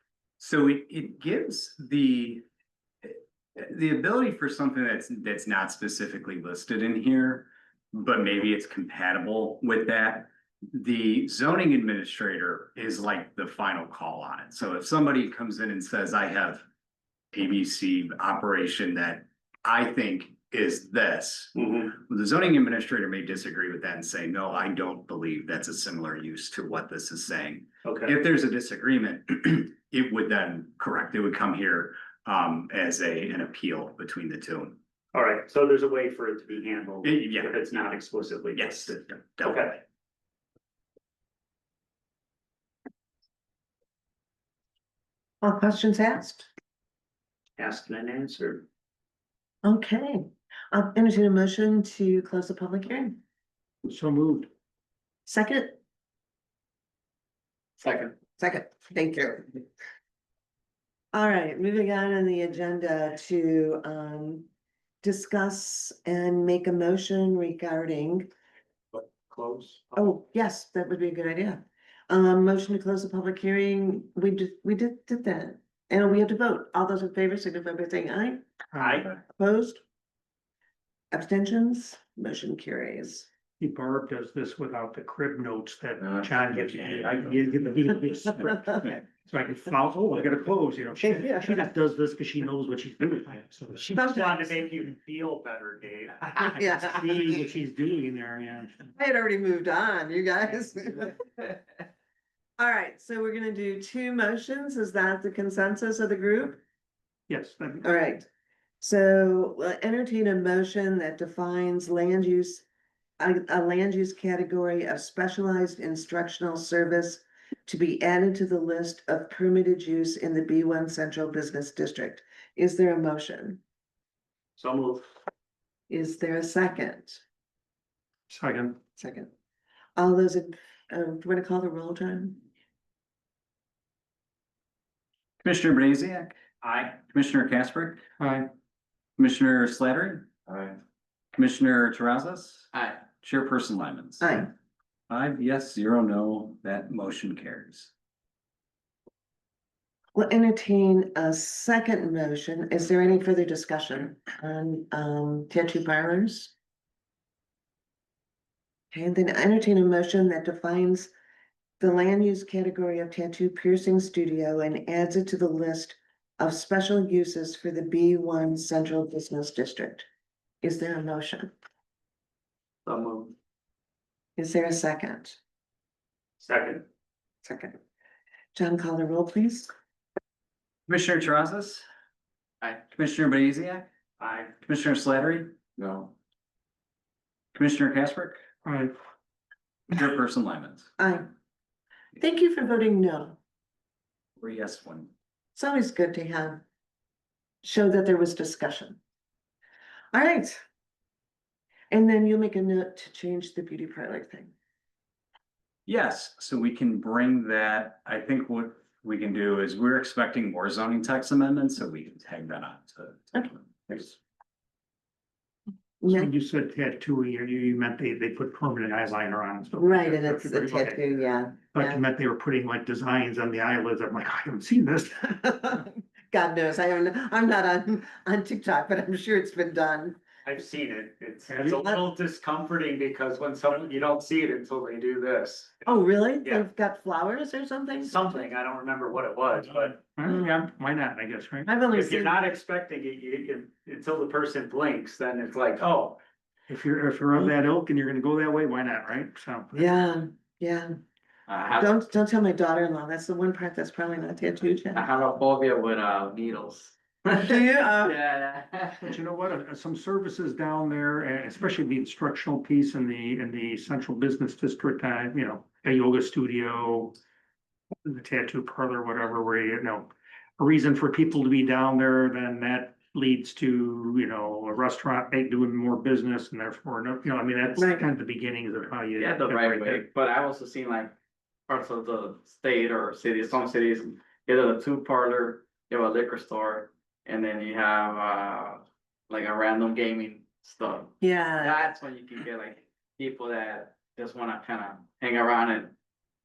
So it, it gives the. The ability for something that's, that's not specifically listed in here, but maybe it's compatible with that. The zoning administrator is like the final call on it. So if somebody comes in and says, I have. ABC operation that I think is this. Mm-hmm. The zoning administrator may disagree with that and say, no, I don't believe that's a similar use to what this is saying. Okay, If there's a disagreement, it would then, correct, it would come here um as a, an appeal between the two. all right, so there's a way for it to be handled Eh, yeah. if it's not explicitly Yes, listed. definitely. All questions asked? Asked and answered. Okay, I'll entertain a motion to close the public hearing. So moved. Second, Second. second, thank you. All right, moving on in the agenda to um discuss and make a motion regarding, Close. oh, yes, that would be a good idea. Um, motion to close the public hearing, we did, we did, did that, and we have to vote. All those in favor signify by saying aye. Aye. Opposed? Abstentions? Motion carries. Barb does this without the crib notes that Uh, John gives me. I yeah. give you. So I can follow, oh, I gotta close, you know, she, Yeah. she just does this because she knows what she's doing. So she Just wanted to make you feel better, Dave. I Yeah. can See what she's doing in there, yeah. I had already moved on, you guys. All right, so we're gonna do two motions. Is that the consensus of the group? Yes, that- All right. So we'll entertain a motion that defines land use, a, a land use category of specialized instructional service to be added to the list of permitted use in the B one central business district. Is there a motion? So moved. Is there a second? second, Second. All those, in uh, do you want to call the roll, John? Commissioner Braziac, Aye. Commissioner Casper, aye, Commissioner Slattery. Aye. Commissioner Tarazas, Aye. Chairperson Lyman's. Aye. Five yes, zero no, that motion carries. We'll entertain a second motion. Is there any further discussion on um tattoo parlors? And then entertain a motion that defines the land use category of tattoo piercing studio and adds it to the list of special uses for the B one central business district. Is there a motion? So moved. Is there a second? Second. Second. John, call the roll, please. Commissioner Tarazas. Aye. Commissioner Braziac, Aye. Commissioner Slattery. No. Commissioner Casper, aye. Chairperson Lyman's. Aye. Thank you for voting no. Four yes, one It's always good to have, show that there was discussion. All right. And then you'll make a note to change the beauty parlor thing. Yes, so we can bring that, I think what we can do is we're expecting more zoning tax amendments, so we can tag that on to. to- Okay. There's- So No, you said tattooing, you, you meant they, they put permanent eyeliner on. and stuff. Right, and it's the Okay. tattoo, yeah. Thought you meant they were putting like designs on the eyelids. I'm like, I haven't seen this. God knows, I haven't, I'm not on, on TikTok, but I'm sure it's been done. I've seen it. It's, Have it's a you? little discomforting because when someone, you don't see it until they do this. Oh, really? Yeah. They've got flowers or something? Something, I don't remember what it was, but Huh? Mm. Yeah, why not, I guess, right? I've only if you're seen, not expecting it, you, you- until the person blinks, then it's like, oh, If you're, if you're of that ilk and you're gonna go that way, why not, right? So. yeah, yeah. Uh-huh. I Don't, don't tell my daughter-in-law. That's the one part that's probably not tattooed yet. have, I have a phobia with, uh, needles. Do you? Uh, Yeah. But you know what, uh, some services down there, and especially the instructional piece in the, in the central business district, uh, you know, a yoga studio. The tattoo parlor, whatever, where you know, a reason for people to be down there, then that leads to, you know, a restaurant, they doing more business and therefore, no, you know, I mean, that's Right. kind of the beginnings of how you. Yeah, the right way, but I also seen like parts of the state or city, some cities, either the two parlor, you have a liquor store. And then you have, uh, like a random gaming stuff. Yeah. That's when you can get like people that just wanna kinda hang around and